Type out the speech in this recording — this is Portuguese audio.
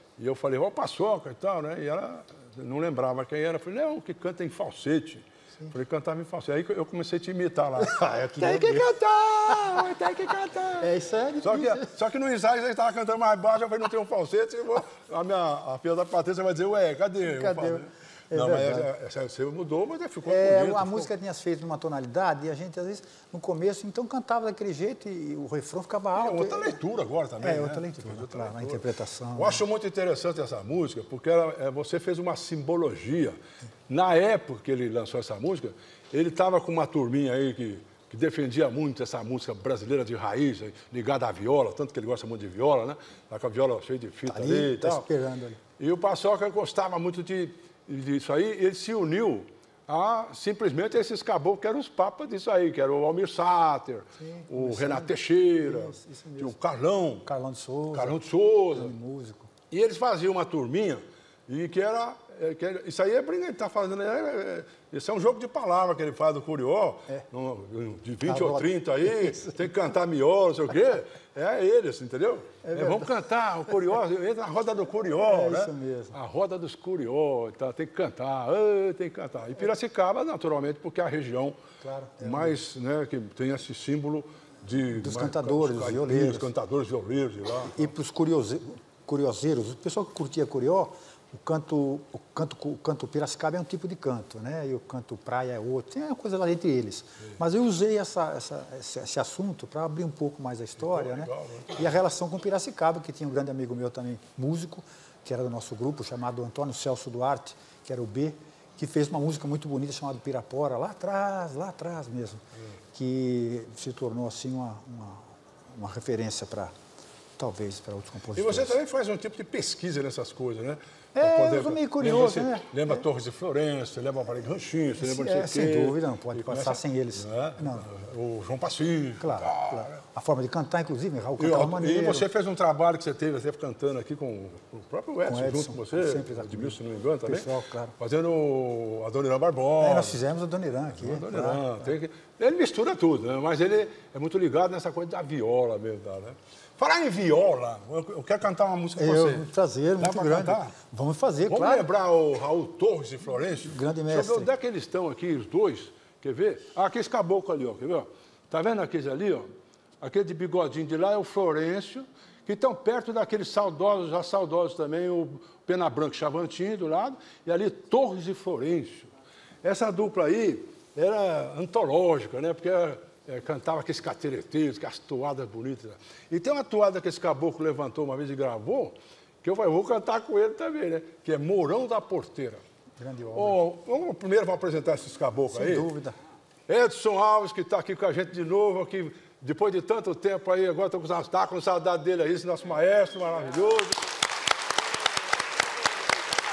E eu falei, ó, Paçoca e tal, né? E ela não lembrava quem era. Eu falei, não, que canta em falsete. Falei, cantava em falsete. Aí eu comecei a te imitar lá. Ah, eu tem que ver. cantar, tem que cantar. É, isso é Só que, só que no ensaio você estava cantando mais baixo, eu falei, não tem um falsete. vou- a, minha, a filha da Patrícia vai dizer, ué, cadê? o Cadê? É não, mas verdade. essa- você mudou, mas ficou É, bonito. a ficou- música tinha feito numa tonalidade e a gente, às vezes, no começo, então cantava daquele jeito e o refrão ficava É alto. outra leitura agora também. É, né? outra leitura, Outra claro, leitura. interpretação. Eu acho muito interessante essa música, porque ela- é, você fez uma simbologia. Na época que ele lançou essa música, ele estava com uma turminha aí que, que defendia muito essa música brasileira de raiz, ligada à viola, tanto que ele gosta muito de viola, né? Tá com a viola cheia de fita Ali, ali, e tá tal. esperando ali. E o Paçoca gostava muito de, disso aí, ele se uniu a simplesmente esses caboclos que eram os papas disso aí, que era o Almir Sater, o Renato Teixeira, Isso, isso o Carlão, Carlão de Souza, Carlão de Souza. músico. E eles faziam uma turminha e que era. É, isso aí é brincadeira, ele está fazendo. É, é, isso é um jogo de palavras que ele faz do Curió, no- de 20 ou roda. 30 aí, tem que cantar miolo, não sei o quê. É eles, entendeu? É, vamos cantar o Curió, entra na roda do Curió, É né? isso mesmo. A roda dos Curió, tá, tem que cantar, ah, tem que cantar. E Piracicaba, naturalmente, porque é a região Claro, é. mais, né, que tem esse símbolo de... Dos mais- cantadores, os dos violeiros. cantadores, violeiros de lá. E para os curiose... curioseiros, o pessoal que curtia curió, o canto, o canto, o canto Piracicaba é um tipo de canto, né? E o canto praia é outro. Tem uma coisa lá entre eles. Mas eu usei essa, essa- esse, esse assunto para abrir um pouco mais a história, né? E a relação com Piracicaba, que tinha um grande amigo meu também, músico, que era do nosso grupo, chamado Antônio Celso Duarte, que era o B, que fez uma música muito bonita chamada Pirapora, lá atrás, lá atrás mesmo, que se tornou assim uma, uma, uma referência para talvez para outros E compositores. você também faz um tipo de pesquisa nessas coisas, né? É, Pra eu sou meio curioso, lembra, né? Lembra Torres de Florença, lembra Parede Ranchinho, você lembra É, o sem quê. dúvida, não pode E passar sem eles. né? Não. O João Pacífico. Claro, claro. A forma de cantar, inclusive, Raul E, cantava ó, maneiro. e você fez um trabalho que você teve, você cantando aqui com o próprio Edson, Com Edson, junto com você, sempre Edmilson, se não me engano, também. Pessoal, claro. Fazendo o Adoniran Barbosa. É, nós fizemos a Dona Irã aqui. Adoniran, claro. tem que- Ele mistura tudo, né? Mas ele é muito ligado nessa coisa da viola mesmo, tá, né? Falar em viola, eu quero cantar uma música com você. um prazer, Dá muito grande. cantar? Vamos fazer, Vamos claro. lembrar o Raul Torres e Florencio? Grande mestre. onde é que eles estão aqui, os dois. Quer ver? Ah, aqueles caboclos ali, ó. Quer ver? ó? Tá vendo aqueles ali, ó? Aquele de bigodinho de lá é o Florencio, que estão perto daqueles saudosos, já saudosos também, o Pena Branca Chavantinho do lado, e ali Torres e Florencio. Essa dupla aí era antológica, né? Porque é, cantava aqueles catereteiros, aquelas toadas bonitas. E tem uma toada que esse caboclo levantou uma vez e gravou, que eu vou cantar com ele também, né? Que é Mourão da Porteira. Grande obra. Ô, vamos primeiro vamos apresentar esses caboclos Sem aí. dúvida. Edson Alves, que está aqui com a gente de novo, aqui, depois de tanto tempo aí, agora estou com, tá com saudade dele aí, esse nosso maestro maravilhoso.